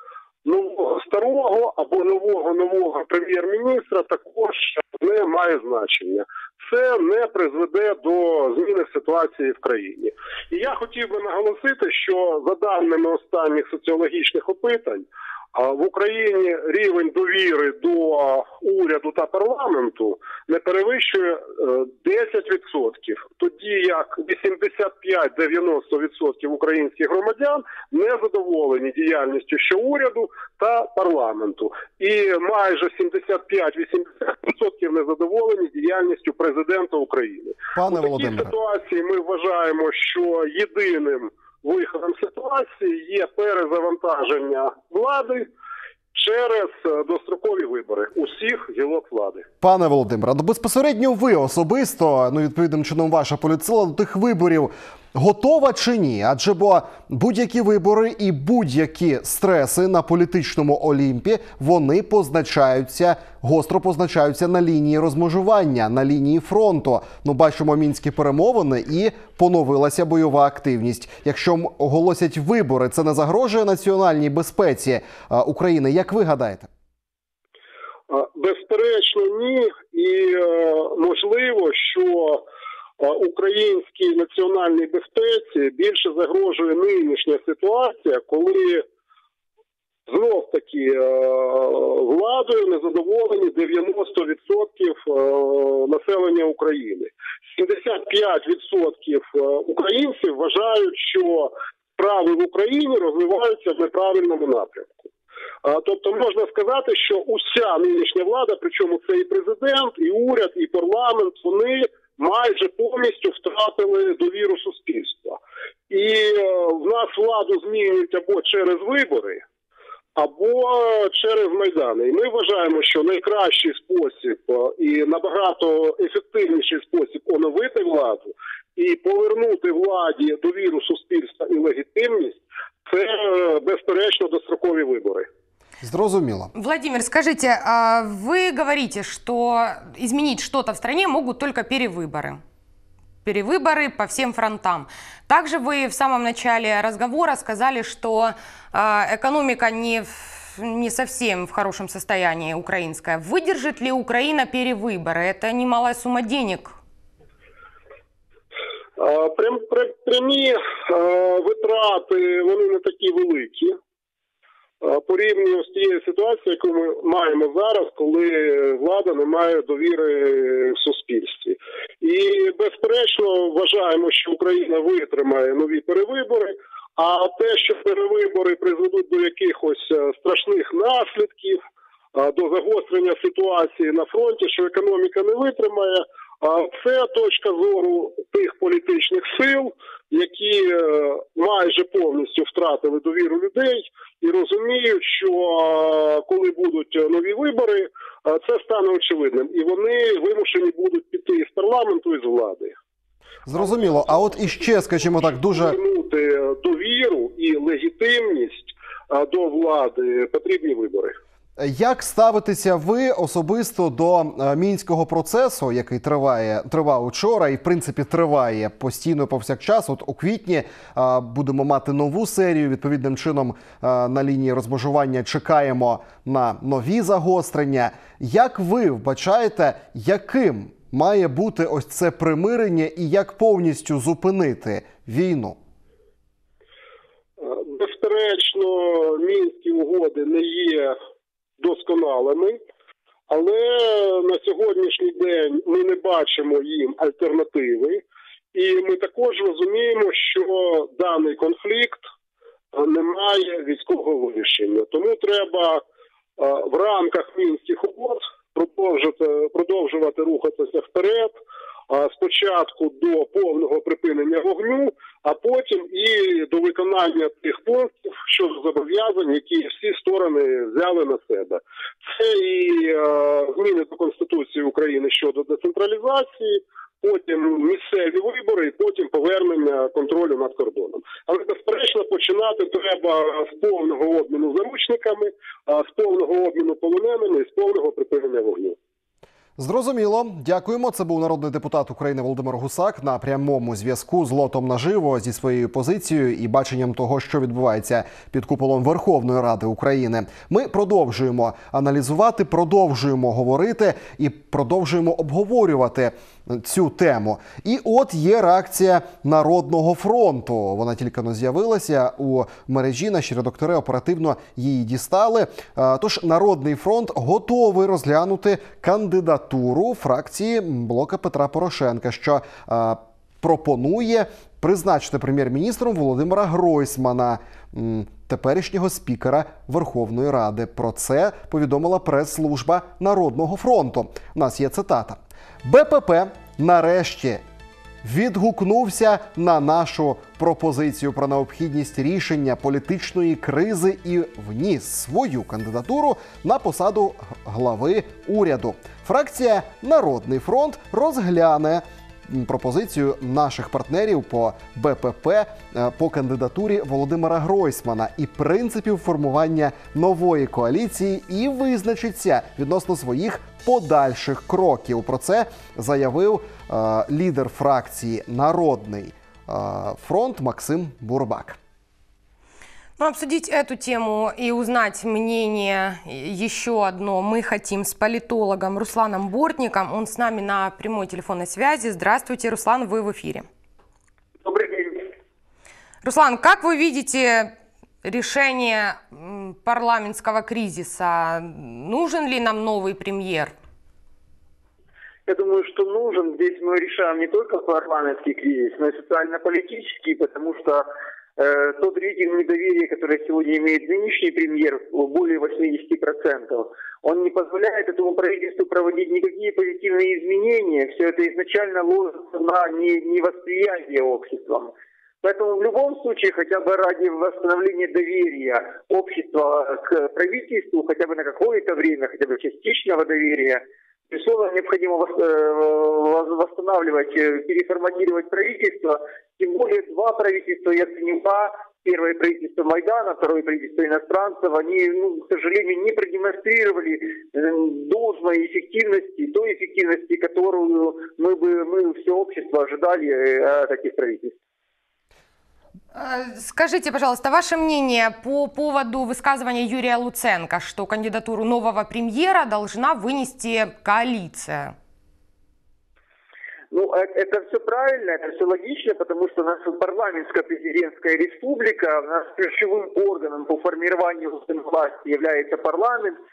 нового старого або нового нового прем'єр-міністра також не має значення. Це не призведе до зміни ситуації в країні. І я хотів би наголосити, що за даними останніх соціологічних опитань, в Україні рівень довіри до уряду та парламенту не перевищує е, 10%, тоді як 85-90% українських громадян не задоволені діяльністю що уряду та парламенту, і майже 75-80% не задоволені діяльністю президента України. Пане У такій Володимире. ситуації ми вважаємо, що єдиним виходом ситуації є перезавантаження влади через е, дострокові вибори усіх гілок влади. Пане Володимире, ну безпосередньо ви особисто, ну відповідним чином, ваша політсила до тих виборів готова чи ні? Адже бо будь-які вибори і будь-які стреси на політичному олімпі вони позначаються гостро позначаються на лінії розмежування, на лінії фронту. Ну бачимо мінські перемовини і поновилася бойова активність. Якщо оголосять вибори, це не загрожує національній безпеці е, України. Як ви гадаєте? Е, Безперечно, ні, і е, можливо, що українській національній безпеці більше загрожує нинішня ситуація, коли знов таки е, владою незадоволені 90% е, населення України. 75% е, українців вважають, що справи в Україні розвиваються в неправильному напрямку. Тобто можна сказати, що уся нинішня влада, причому це і президент, і уряд, і парламент, вони майже повністю втратили довіру суспільства. І е, в нас владу змінюють або через вибори, або через майдани. І ми вважаємо, що найкращий спосіб е, і набагато ефективніший спосіб оновити владу і повернути владі довіру суспільства і легітимність це е, безперечно дострокові вибори. Зразуміло. Владимир, скажите, а вы говорите, что изменить что-то в стране могут только перевыборы. Перевыборы по всем фронтам. Также вы в самом начале разговора сказали, что а, экономика не не совсем в хорошем состоянии украинская. Выдержит ли Украина перевыборы? Это немалая сумма денег. А, Прямі витрати вони не такі великі. Е, з тією ситуацією, яку ми маємо зараз, коли влада не має довіри в суспільстві. І безперечно вважаємо, що Україна витримає нові перевибори. А те, що перевибори призведуть до якихось е, страшних наслідків, до загострення ситуації на фронті, що економіка не витримає. Це точка зору тих політичних сил, які е, майже повністю втратили довіру людей і розуміють, що е, коли будуть е, нові вибори, це стане очевидним, і вони вимушені будуть піти із парламенту і з влади. Зрозуміло. А от іще, скажімо так, дуже довіру і легітимність до влади потрібні вибори. Як ставитеся ви особисто до е, мінського процесу, який триває тривав учора, і в принципі триває постійно повсякчас? От у квітні е, будемо мати нову серію. Відповідним чином е, на лінії розмежування чекаємо на нові загострення. Як ви вбачаєте, яким має бути ось це примирення, і як повністю зупинити війну? Безперечно, мінські угоди не є досконалими, але на сьогоднішній день ми не бачимо їм альтернативи, і ми також розуміємо, що даний конфлікт е, не має військового вирішення. Тому треба е, в рамках мінських угод продовжити, продовжувати рухатися вперед. Спочатку до повного припинення вогню, а потім і до виконання тих пунктів щодо зобов'язань, які всі сторони взяли на себе. Це і е, зміни до Конституції України щодо децентралізації, потім місцеві вибори, і потім повернення контролю над кордоном. Але безперечно починати треба з повного обміну заручниками, з повного обміну полоненими і з повного припинення вогню. Зрозуміло, дякуємо. Це був народний депутат України Володимир Гусак на прямому зв'язку з лотом наживо зі своєю позицією і баченням того, що відбувається під куполом Верховної Ради України. Ми продовжуємо аналізувати, продовжуємо говорити і продовжуємо обговорювати цю тему. І от є реакція Народного фронту. Вона тільки не з'явилася у мережі. Наші редактори оперативно її дістали. Е, Тож Народний фронт готовий розглянути кандидатуру фракції блока Петра Порошенка, що е, пропонує призначити прем'єр-міністром Володимира Гройсмана. Теперішнього спікера Верховної Ради про це повідомила прес-служба Народного фронту. У нас є цитата: БПП нарешті відгукнувся на нашу пропозицію про необхідність рішення політичної кризи і вніс свою кандидатуру на посаду глави уряду. Фракція Народний фронт розгляне пропозицію наших партнерів по БПП е, по кандидатурі Володимира Гройсмана і принципів формування нової коаліції і визначиться відносно своїх подальших кроків. Про це заявив е, лідер фракції Народний е, фронт Максим Бурбак. Ну, обсудить эту тему и узнать мнение еще одно мы хотим с политологом Русланом Бортником. Он с нами на прямой телефонной связи. Здравствуйте, Руслан, вы в эфире. Добрий день. Руслан, как вы видите решение парламентского кризиса. Нужен ли нам новый премьер? Я думаю, что нужен. Здесь мы решаем не только парламентский кризис, но и социально-политический, потому что тот рейтинг недоверия, который сегодня имеет нынешний премьер, более 80%, он не позволяет этому правительству проводить никакие позитивные изменения. Все это изначально ложится на не- невосприятие обществом. Поэтому в любом случае, хотя бы ради восстановления доверия общества к правительству, хотя бы на какое-то время, хотя бы частичного доверия, безусловно, необходимо э, вос- восстанавливать, э, переформатировать правительство. Тем более два правительства Яценюка, первое правительство Майдана, второе правительство иностранцев, они, ну, к сожалению, не продемонстрировали э, должной эффективности, той эффективности, которую мы бы, мы все общество ожидали от этих правительств. Э, Скажите, пожалуйста, ваше мнение по поводу высказывания Юрия Луценко, что кандидатуру нового премьера должна вынести коалиция? Ну, э- это все правильно, это все логично, потому что нас парламентская президентская республика, у нас ключевым органом по формированию власти является парламент,